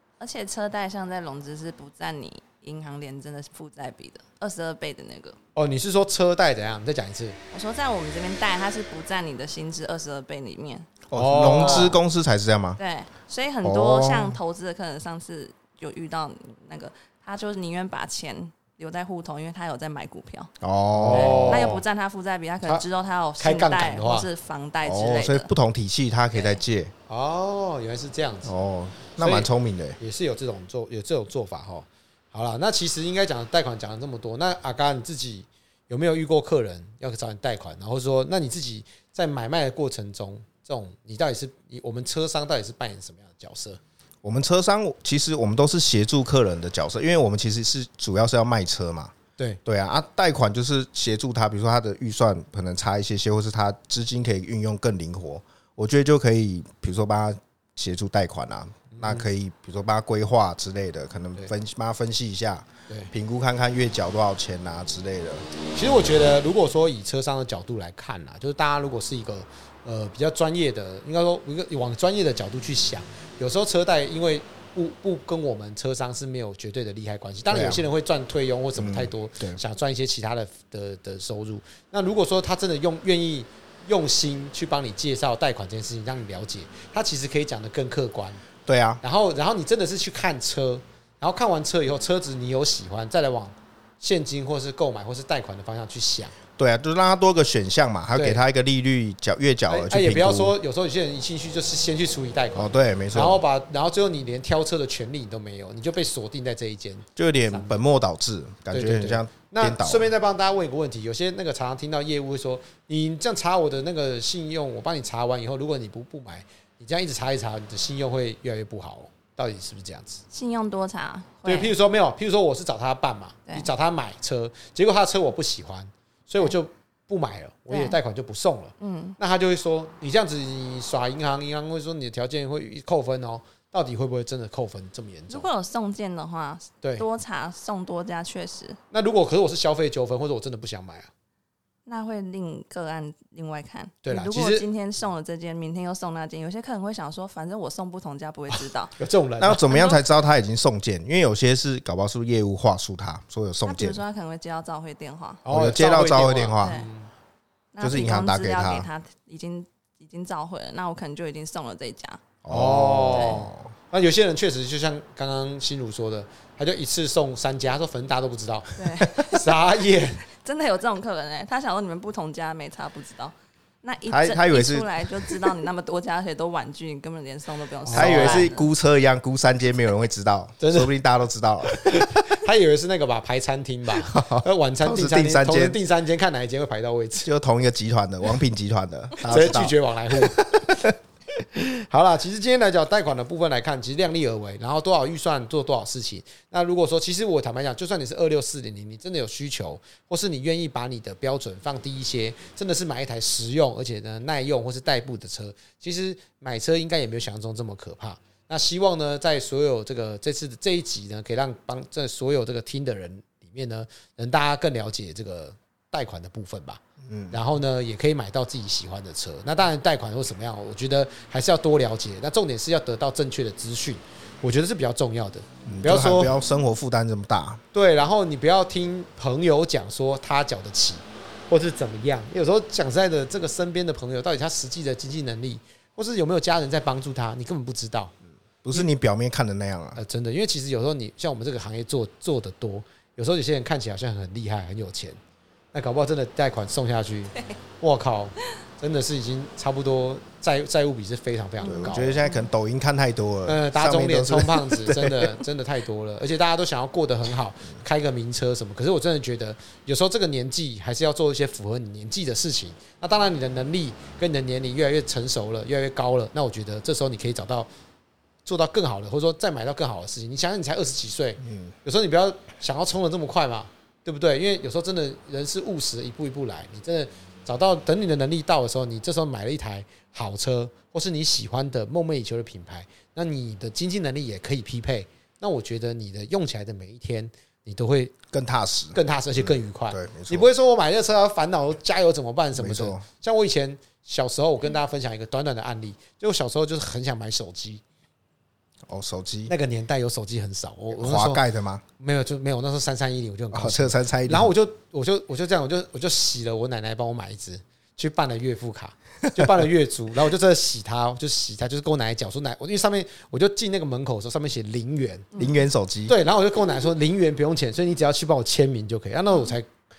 而且车贷像在融资是不占你银行连真的负债比的二十二倍的那个。哦，你是说车贷怎样？你再讲一次。我说在我们这边贷，它是不占你的薪资二十二倍里面。哦哦，融资公司才是这样吗？对，所以很多哦像投资的客人，上次有遇到那个，他就是宁愿把钱留在户头，因为他有在买股票，哦，那又不占他负债比，他可能他知道他有开信杠杆贷的话或是房贷之哦，类所以的。不同体系它可以再借哦，原来是这样子。哦，那所以蛮聪明的欸。也是有这种做有这种做法哈。好了，那其实应该讲贷款讲了这么多，那阿嘎你自己有没有遇过客人要找你贷款，然后说那你自己在买卖的过程中，这种你到底是你我们车商到底是扮演什么样的角色？我们车商其实我们都是协助客人的角色，因为我们其实是主要是要卖车嘛。对，对啊，啊，贷款就是协助他，比如说他的预算可能差一些些，或是他资金可以运用更灵活，我觉得就可以，比如说帮他协助贷款啊，嗯那可以比如说帮他规划之类的，可能对分帮他分析一下对，评估看看月缴多少钱啊之类的。其实我觉得，如果说以车商的角度来看啦，就是大家如果是一个呃比较专业的，应该说一个往专业的角度去想，有时候车贷因为不不跟我们车商是没有绝对的利害关系。当然，对啊嗯有些人会赚退佣或什么太多，对想赚一些其他的的的收入。那如果说他真的用愿意用心去帮你介绍贷款这件事情，让你了解，他其实可以讲得更客观。对啊，然后，然后你真的是去看车，然后看完车以后，车子你有喜欢，再来往现金或是购买或是贷款的方向去想。对啊，就是让他多个选项嘛，还有对给他一个利率缴月缴哎额去哎评估。也不要说，有时候有些人一进去就是先去处理贷款，哦，对，没然后错，把，然后最后你连挑车的权利你都没有，你就被锁定在这一间。就有点本末倒置，感对觉对很像那颠倒顺便再帮大家问一个问题，有些那个常常听到业务会说，你这样查我的那个信用，我帮你查完以后，如果你不不买，你这样一直查一直查，你的信用会越来越不好、哦，到底是不是这样子？信用多查，对，譬会如说没有，譬如说我是找他办嘛，对你找他买车，结果他的车我不喜欢，所以我就不买了，我也对贷款就不送了。嗯，那他就会说，你这样子你耍银行，银行会说你的条件会扣分哦，到底会不会真的扣分这么严如重？果有送件的话，对，多查送多家确实，那如果可是我是消费纠纷，或者我真的不想买啊，那会另个案另外看。对啦你如其果实今天送了这件，明天又送那件，有些客人会想说，反正我送不同家不会知 道。有这种人那啊、要怎么样才知道他已经送件？因为有些是搞不好是不是业务话术他，说有那送比件如，说他可能会接到召回电话，哦我有接到召回电，话，嗯对，那就是提银行供打资给料他给他已经已经召回了，那我可能就已经送了这一家。哦，那有些人确实就像刚刚心如说的，他就一次送三家，他说反正大家都不知道，对，傻眼。真的有这种客人哎、他想说你们不同家没差不知道，那一他整他以为一是出来就知道你那么多家，而且都婉拒，你根本连送都不用送。 他以为完是了估车一样，估三间没有人会知道， 真的说不定大家都知道了。他以为是那个吧，排餐厅吧， 呃晚餐订餐同时厅，订三间同时订三间，看哪一间会排到位置，就同一个集团的，王品 集团的，大家直知接道拒。绝往来户。啊 好啦，其实今天来讲贷款的部分来看，其实量力而为，然后多少预算做多少事情。那如果说，其实我坦白讲，就算你是二六四零零，你真的有需求，或是你愿意把你的标准放低一些，真的是买一台实用而且呢耐用或是代步的车，其实买车应该也没有想象中这么可怕。那希望呢，在所有这个这次的这一集呢，可以让帮这所有这个听的人里面呢，能大家更了解这个贷款的部分吧。嗯，然后呢，也可以买到自己喜欢的车。那当然，贷款或什么样，我觉得还是要多了解。那重点是要得到正确的资讯，我觉得是比较重要的。嗯不要就还说不要生活负担这么大，对，然后你不要听朋友讲说他缴得起，或是怎么样。有时候讲实在的，这个身边的朋友到底他实际的经济能力，或是有没有家人在帮助他，你根本不知道。不是你表面看的那样啊。呃，真的，因为其实有时候你像我们这个行业做做的多，有时候有些人看起来好像很厉害、很有钱，那搞不好真的贷款送下去，我靠，真的是已经差不多债债务比是非常非常对，我高。觉得现在可能抖音看太多了，呃，打上肿面脸都是充胖子，真的真的太多了，而且大家都想要过得很好，开个名车什么。可是我真的觉得，有时候这个年纪还是要做一些符合你年纪的事情。那当然，你的能力跟你的年龄越来越成熟了，越来越高了，那我觉得这时候你可以找到做到更好的，或者说再买到更好的事情。你想想，你才二十几岁，嗯，有时候你不要想要冲的这么快嘛，对不对？因为有时候真的人是务实，一步一步来。你真的找到等你的能力到的时候，你这时候买了一台好车，或是你喜欢的梦寐以求的品牌，那你的经济能力也可以匹配。那我觉得你的用起来的每一天，你都会更踏实。更踏实，而且更愉快。对，没错。你不会说我买这车要烦恼加油怎么办什么的没错。像我以前小时候，我跟大家分享一个短短的案例，就我小时候就是很想买手机，哦，手机那个年代有手机很少，我我那时滑候盖的吗？没有就没有，那时候三三一零我就很高哦，兴。这三猜一零。然后我就我就我就这样，我就我就洗了我奶奶帮我买一只，去办了月付卡，就办了月租，然后我就真的洗它，就洗它，就是跟我奶奶讲说奶，我因为上面我就进那个门口的时候，上面写零元，零元手机，对，然后我就跟我奶奶说零元不用钱，所以你只要去帮我签名就可以。啊，那我才